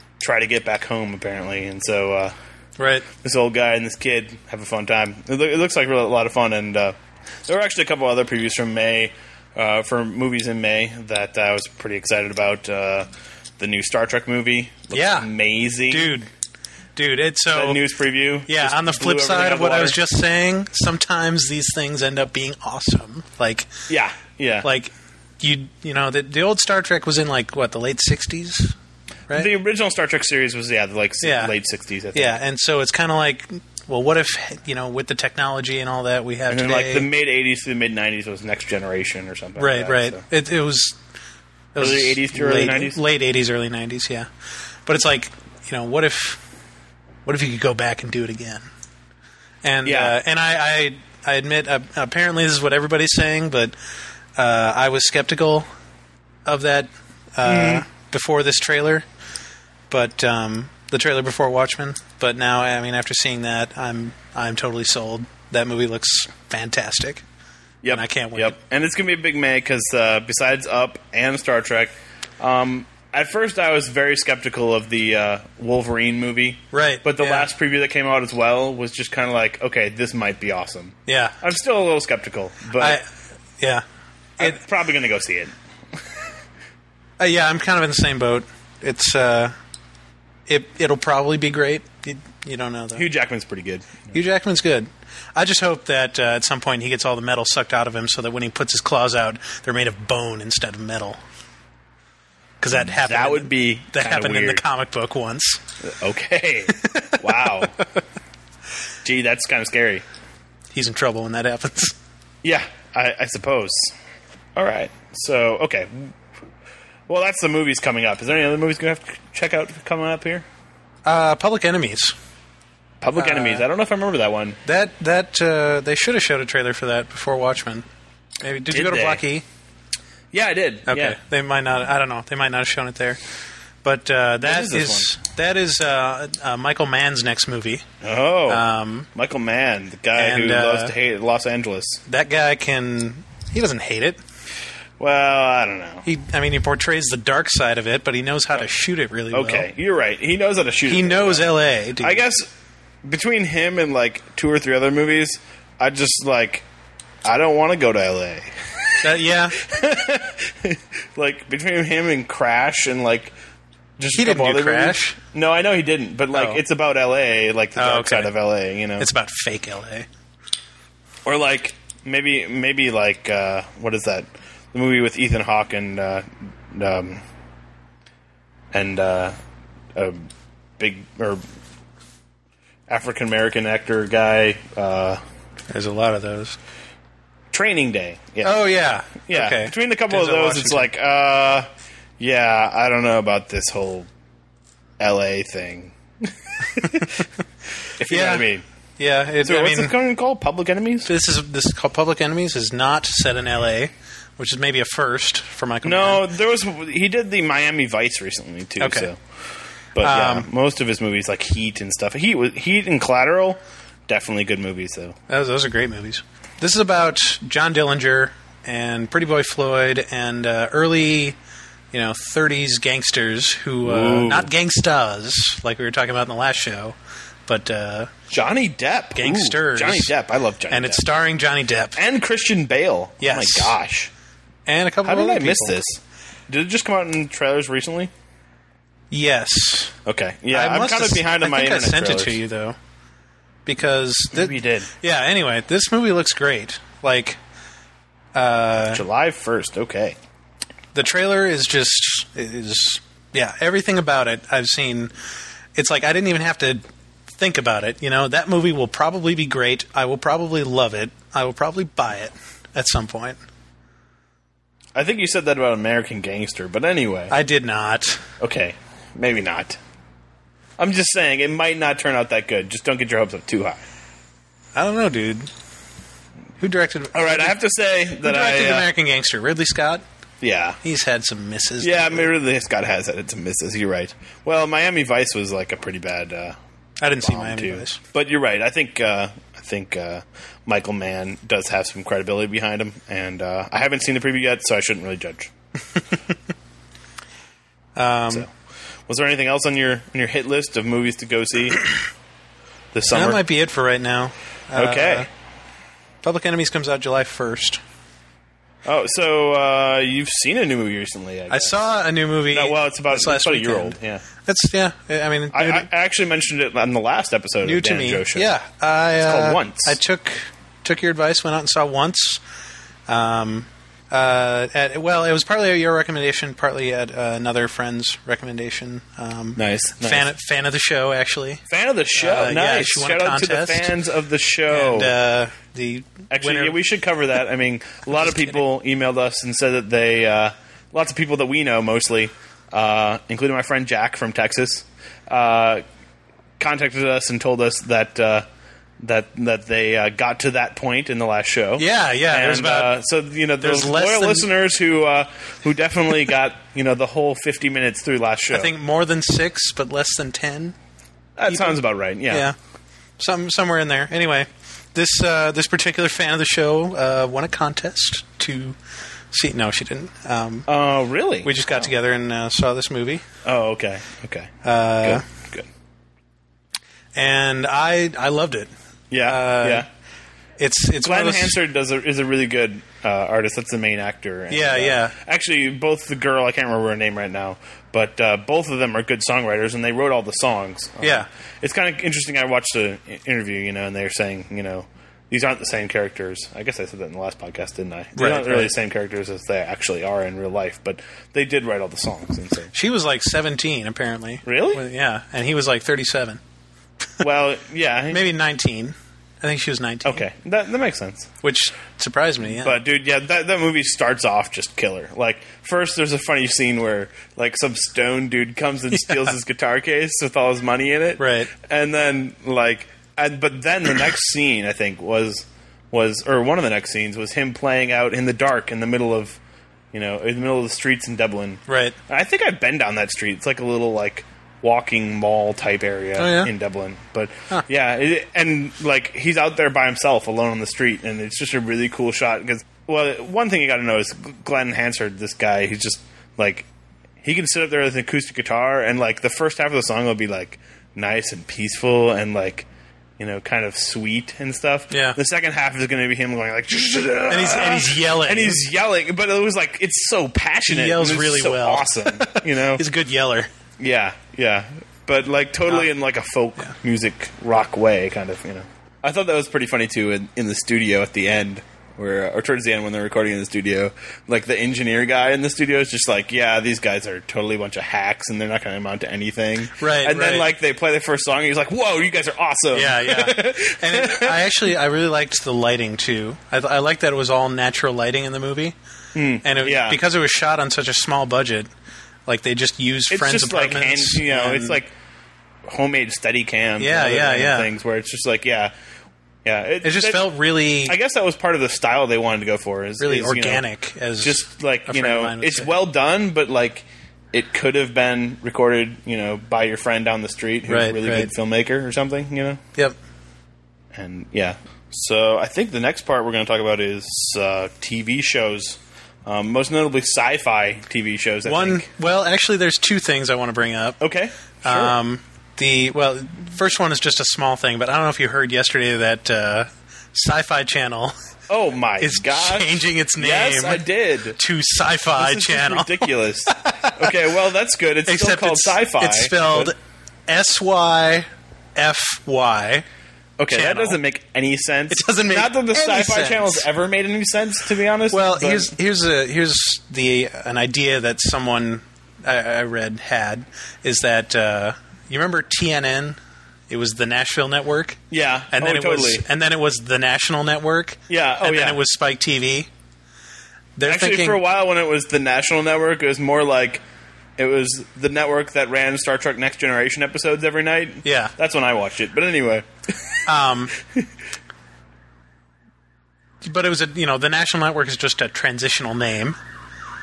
try to get back home apparently. And so uh, Right. this old guy and this kid have a fun time. It, loo- it looks like really a lot of fun, and uh, there were actually a couple other previews from May uh, for movies in May that I was pretty excited about. Uh, the new Star Trek movie, looks Yeah. amazing, Dude. Dude, it's so That news preview, Yeah, just on the blew flip everything out side of of the what I water. was just saying, sometimes these things end up being awesome. Like yeah, yeah, like you you know, the the old Star Trek was in like what, the late sixties? Right? the original Star Trek series was yeah, the like s- Yeah. late sixties, I think. yeah, and so it's kinda like well, what if you know, with the technology and all that we have And then, like today the mid '80s to the mid '90s was Next Generation or something. Right, like that, right. so. It, it was it was 80s to early late- 90s? late eighties, early nineties. Yeah, but it's like you know, what if what if you could go back and do it again? And Yeah. uh, and I I, I admit uh, apparently this is what everybody's saying, but uh, I was skeptical of that uh, Mm-hmm. before this trailer, but um, the trailer before Watchmen. But now, I mean, after seeing that, I'm I'm totally sold. That movie looks fantastic. Yep. And I can't wait. Yep. And it's going to be a big May because uh, besides Up and Star Trek, um, at first I was very skeptical of the uh, Wolverine movie. Right, But the yeah. last preview that came out as well was just kind of like, okay, this might be awesome. Yeah, I'm still a little skeptical, but I yeah. I'm probably going to go see it. Uh, yeah, I'm kind of in the same boat. It's uh, it it'll probably be great. You, you don't know though. Hugh Jackman's pretty good. Hugh Jackman's good. I just hope that uh, at some point he gets all the metal sucked out of him, so that when he puts his claws out, they're made of bone instead of metal. Because that happened. Hmm. That in would the- be that kinda happened in the weird. comic book once. Okay. wow. Gee, that's kind of scary. He's in trouble when that happens. Yeah, I, I suppose. All right. So, okay. Well, that's the movies coming up. Is there any other movies going to have to check out coming up here? Uh, Public Enemies. Public Enemies. I don't know if I remember that one. That that uh, they should have showed a trailer for that before Watchmen. Maybe did, you Did go to they? Block E? Yeah, I did. Okay, Yeah. they might not. I don't know. They might not have shown it there. But uh, that is is, this that is uh, uh, Michael Mann's next movie. Oh, Um, Michael Mann, the guy and, who uh, loves to hate Los Angeles. That guy can. He doesn't hate it. Well, I don't know. He, I mean, he portrays the dark side of it, but he knows how to shoot it really well. Okay, you're right. He knows how to shoot. He it. knows L.A. Dude. I guess between him and like two or three other movies, I just like I don't want to go to L.A. That- yeah, like between him and Crash and like just He a couple didn't do other movies- Crash. No, I know he didn't, but like Oh. it's about L.A. like the Oh, dark okay. side of L.A. You know, it's about fake L.A. or like maybe maybe like uh, what is that? The movie with Ethan Hawke and uh, um, and uh, a big or African American actor guy. Uh, There's a lot of those. Training Day. Yeah. Oh yeah, Yeah, Okay. between the couple of Denzel those, it's Washington. like, uh, yeah, I don't know about this whole L.A. thing. if you know Yeah. what I mean. yeah. It, So I what's mean, it going called? Public Enemies? this is this is called Public Enemies is not set in L.A., which is maybe a first for Michael. Mann. No, there was. He did the Miami Vice recently too. Okay. So. But yeah, Um, most of his movies like Heat and stuff. Heat was Heat and Collateral, definitely good movies though. Those, those are great movies. This is about John Dillinger and Pretty Boy Floyd and uh, early, you know, 30s gangsters who uh, Ooh. not gangstas like we were talking about in the last show, but uh, Johnny Depp, Ooh, gangsters. Johnny Depp, I love Johnny. and Depp. it's starring Johnny Depp and Christian Bale. Oh Yes. my gosh, and a couple. how of did other I miss people. this? Did it just come out in trailers recently? Yes, Okay. Yeah, I I'm must kind of have- behind on I my think internet. I sent trailers. it to you though, because thi- Maybe you did. Yeah. Anyway, this movie looks great. Like July 1st. Okay. the trailer is just is yeah everything about it i've seen it's like i didn't even have to think about it you know that movie will probably be great i will probably love it i will probably buy it at some point I think you said that about American Gangster, but anyway. i did not okay. Maybe not. I'm just saying it might not turn out that good. Just don't get your hopes up too high. i don't know dude who directed All right, I have to say who that directed I uh, american gangster ridley scott Yeah. He's had some misses. Yeah, I mean, really, Scott has had it to misses. You're right. Well, Miami Vice was like a pretty bad uh, I didn't see bomb, Miami too. Vice. But you're right. I think uh, I think uh, Michael Mann does have some credibility behind him, and uh, I haven't seen the preview yet, so I shouldn't really judge. um, was there anything else on your on your hit list of movies to go see this summer? That might be it for right now. Uh, okay. Public Enemies comes out July 1st. oh, so uh, you've seen a new movie recently? I, I guess. saw a new movie. No, well, it's about, this it's last about a year weekend. old. Yeah. That's yeah. I mean, I, new, I actually mentioned it on the last episode new of to Dan me. Joe Show. Yeah, I uh, called Once. I took took your advice, went out and saw once. Um, uh, at, well, it was partly at your recommendation, partly at uh, another friend's recommendation. Um, Nice, nice. fan fan of the show actually, Fan of the show. Uh, yeah, nice. she won a Shout out to the contest. fans of the show. and uh, the Oh. Actually, winner- yeah, we should cover that. I mean, a lot of Just people emailed us and said that they, uh, lots of people that we know mostly, uh, including my friend Jack from Texas, uh, contacted us and told us that uh, that that they uh, got to that point in the last show. yeah yeah. And, there's about uh, so you know there's those less loyal than- listeners who uh, who definitely got you know the whole 50 minutes through last show. I think more than six, but less than ten. that sounds about right. Yeah. Yeah, some somewhere in there. Anyway, this uh, this particular fan of the show uh, won a contest to see. No, she didn't. Um, Oh, really? we just got together and uh, saw this movie, Oh, okay. Okay. Uh, good. Good. and I I loved it. Yeah. uh, yeah. It's it's one Glenn of those- Hansard does a, is a really good uh, artist. That's the main actor. And, Yeah, uh, yeah. Actually, both the girl I can't remember her name right now, but uh, both of them are good songwriters, and they wrote all the songs. Uh, Yeah. it's kind of interesting. I watched the i- interview, you know, and they're saying, you know, these aren't the same characters. I guess I said that in the last podcast, didn't I? They're Right, not really right. the same characters as they actually are in real life, but they did write all the songs. And so, She was like 17 apparently. Really? Well, Yeah, and he was like 37, well, yeah, maybe 19. I think she was 19. Okay, that that makes sense. which surprised me. Yeah. Oh. But dude, yeah, that that movie starts off just killer. Like first, there's a funny scene where like some stone dude comes and steals his guitar case with all his money in it, Right. And then like, and, but then the next scene I think was was or one of the next scenes was him playing out in the dark in the middle of you know in the middle of the streets in Dublin, Right. I think I've been down that street. It's like a little like walking mall type area Oh, yeah? in Dublin. But yeah, it, and like he's out there by himself, alone on the street, and it's just a really cool shot. Because well, one thing you got to know is Glenn Hansard, this guy, he's just like he can sit up there with an acoustic guitar, and like the first half of the song will be like nice and peaceful, and like. You know, kind of sweet and stuff. Yeah. The second half is going to be him going like, and he's and he's yelling. uh, and he's yelling, but it was like it's so passionate. He yells and it's really so well. Awesome, you know. he's a good yeller. yeah, yeah, but like totally in like a folk music rock way, kind of. You know, I thought that was pretty funny too. In, in the studio at the end, where or towards the end when they're recording in the studio, like the engineer guy in the studio is just like, yeah, these guys are totally a bunch of hacks, and they're not going to amount to anything. Right, And then right. like they play the first song, and he's like, whoa, you guys are awesome. Yeah, yeah. And it, I actually, I really liked the lighting too. I, I liked that it was all natural lighting in the movie, and it, Hmm. yeah. because it was shot on such a small budget, like they just used it's friends' just like hand, apartments. you know, and- it's like homemade steady cams. Yeah, and other yeah, random yeah. Things where it's just like, yeah, yeah. it just that- felt really, I guess that was part of the style they wanted to go for. Is really is, you know, organic. as just like a you friend of know, mine would it's say. well done, but like it could have been recorded, you know, by your friend down the street who's a Right, really right. good filmmaker or something, you know. Yep. And yeah, so I think the next part we're going to talk about is uh, TV shows. Um, most notably, sci-fi TV shows. I One. think. Well, actually, there's two things I want to bring up. okay, Oh, sure. Um, the well, first one is just a small thing, but I don't know if you heard yesterday that uh, Sci-Fi Channel oh my is god, changing its name Yes, I did. to Sci-Fi This is Channel. ridiculous. okay, well that's good. It's except still called it's, sci-fi. It's spelled but- S Y F Y. okay. That channel. doesn't make any sense. It doesn't make not that the any sci-fi sense. channel's ever made any sense. To be honest, Well, but- here's here's a here's the an idea that someone I, I read had is that uh, you remember TNN? It was the Nashville network, yeah, and oh, then it totally. was and then it was the national network. Yeah, oh, and yeah. then it was Spike TV. They're actually thinking for a while when it was the national network, it was more like. It was the network that ran Star Trek Next Generation episodes every night. Yeah. That's when I watched it. But anyway. but it was a you know the national network is just a transitional name